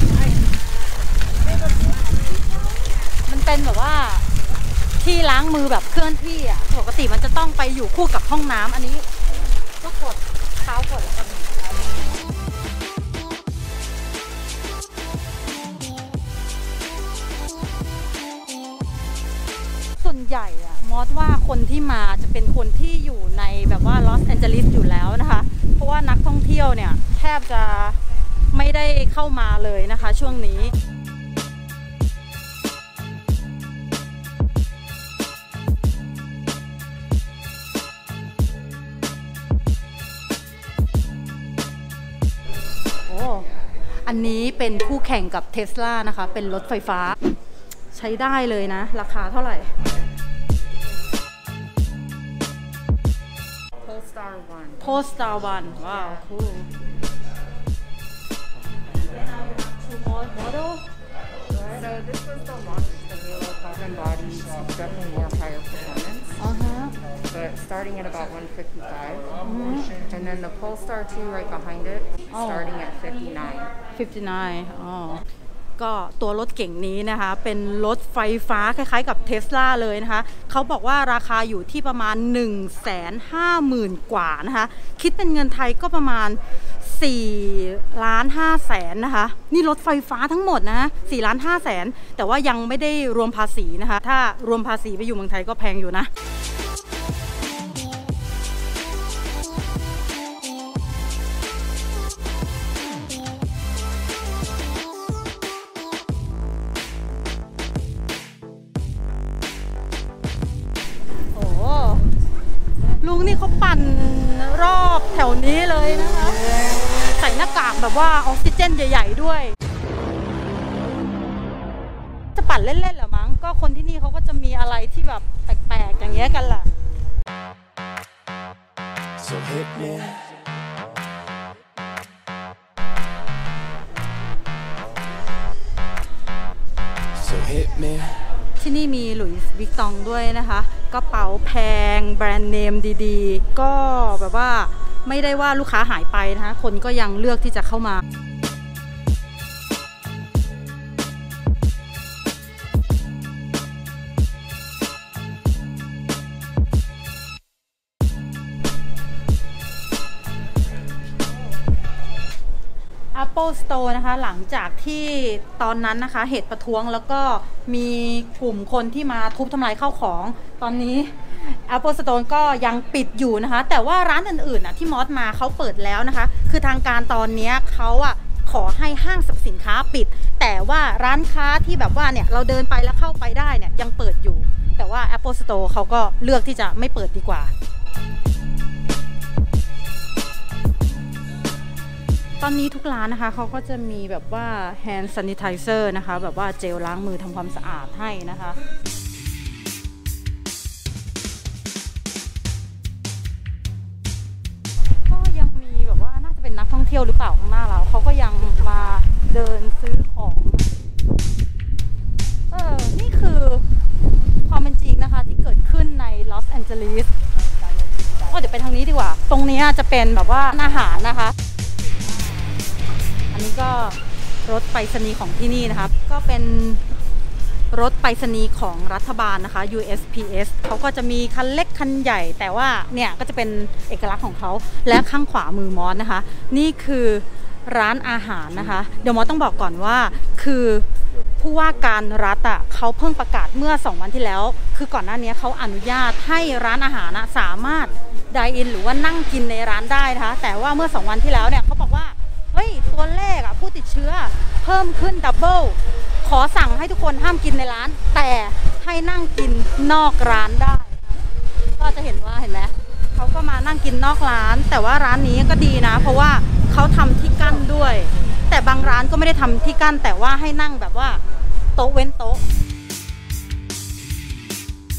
างมือแบบเคลื่อนที่อะปกติมันจะต้องไปอยู่คู่กับห้องน้ำอันนี้ ก็กดเท้ากดแล้วก็ส่วนใหญ่อะมอสว่าคนที่มาจะเป็นคนที่อยู่ในแบบว่าลอสแอนเจลิสอยู่แล้วนะคะ เพราะว่านักท่องเที่ยวเนี่ย แทบจะไม่ได้เข้ามาเลยนะคะช่วงนี้ อันนี้เป็นคู่แข่งกับเทสลานะคะ เป็นรถไฟฟ้า ใช้ได้เลยนะ ราคาเท่าไหร่ Polestar 1. Polestar One ว้าว cool Two more model So this was the launch, the Halo carbon body, definitely more higher performance, อ่าฮะ but starting at about 155. And then the Polestar 2 right behind it, Oh. starting at 59. 59อ๋อก็ตัวรถเก่งนี้นะคะ เป็นรถไฟฟ้าคล้ายๆกับเทสลาเลยนะคะ เขาบอกว่าราคาอยู่ที่ประมาณ 1 5 0 0 0 0 กว่านะคะ คิดเป็นเงินไทยก็ประมาณ4ล้าน5แสนนะคะ นี่รถไฟฟ้าทั้งหมดนะ4ล้าน5แสนแต่ว่ายังไม่ได้รวมภาษีนะคะ ถ้ารวมภาษีไปอยู่เมืองไทยก็แพงอยู่นะ แถวนี้เลยนะคะ ใส่หน้ากากแบบว่าออกซิเจนใหญ่ ๆ ด้วย จะปั่นเล่นๆเหรอมั้ง ก็คนที่นี่เขาก็จะมีอะไรที่แบบแปลกๆอย่างเงี้ยกันล่ะ So hit me. So hit me. ที่นี่มีหลุยส์วิกตองด้วยนะคะ กระเป๋าแพงแบรนด์เนมดีๆ ก็แบบว่า ไม่ได้ว่าลูกค้าหายไปนะคะ คนก็ยังเลือกที่จะเข้ามา Apple Store นะคะหลังจากที่ตอนนั้นนะคะเหตุประท้วงแล้วก็มีกลุ่มคนที่มาทุบทำลายข้าวของ ตอนนี้ Apple Store ก็ยังปิดอยู่นะคะ แต่ว่าร้านอื่นๆน่ะที่มอสมาเขาเปิดแล้วนะคะ คือทางการตอนนี้เขาอะขอให้ห้างสรรพสินค้าปิด แต่ว่าร้านค้าที่แบบว่าเนี่ยเราเดินไปแล้วเข้าไปได้เนี่ยยังเปิดอยู่ แต่ว่า Apple Store เขาก็เลือกที่จะไม่เปิดดีกว่า ตอนนี้ทุกร้านนะคะเขาก็จะมีแบบว่า hand sanitizer นะคะ แบบว่าเจลล้างมือทำความสะอาดให้นะคะ เที่ยวหรือเปล่าข้างหน้าเราเขาก็ยังมาเดินซื้อของ เออ นี่คือความเป็นจริงนะคะ ที่เกิดขึ้นในลอสแอนเจลิสก็เดี๋ยวไปทางนี้ดีกว่า ตรงนี้จะเป็นแบบว่าอาหารนะคะ อันนี้ก็รถไปรษณีย์ของที่นี่นะครับก็เป็นรถไปรษณีย์ของรัฐบาลนะคะ USPS เขาก็จะมีคันเล็ก คันใหญ่ แต่ว่าเนี่ยก็จะเป็นเอกลักษณ์ของเขา และข้างขวามือมอสนะคะ นี่คือร้านอาหารนะคะ เดี๋ยวมอสต้องบอกก่อนว่าคือผู้ว่าการรัฐอะเขาเพิ่งประกาศเมื่อ 2 วันที่แล้ว คือก่อนหน้านี้เขาอนุญาตให้ร้านอาหารนะสามารถไดอินหรือว่านั่งกินในร้านได้นะคะ แต่ว่าเมื่อ 2 วันที่แล้วเนี่ยเขาบอกว่าเฮ้ยตัวเลขอะผู้ติดเชื้อเพิ่มขึ้นดับเบิลขอสั่งให้ทุกคนห้ามกินในร้าน แต่ให้นั่งกินนอกร้านได้ ก็จะเห็นว่าเห็นไหมเขาก็มานั่งกินนอกร้าน แต่ว่าร้านนี้ก็ดีนะ เพราะว่าเขาทำที่กั้นด้วย แต่บางร้านก็ไม่ได้ทำที่กั้น แต่ว่าให้นั่งแบบว่าโต๊ะเว้นโต๊ะ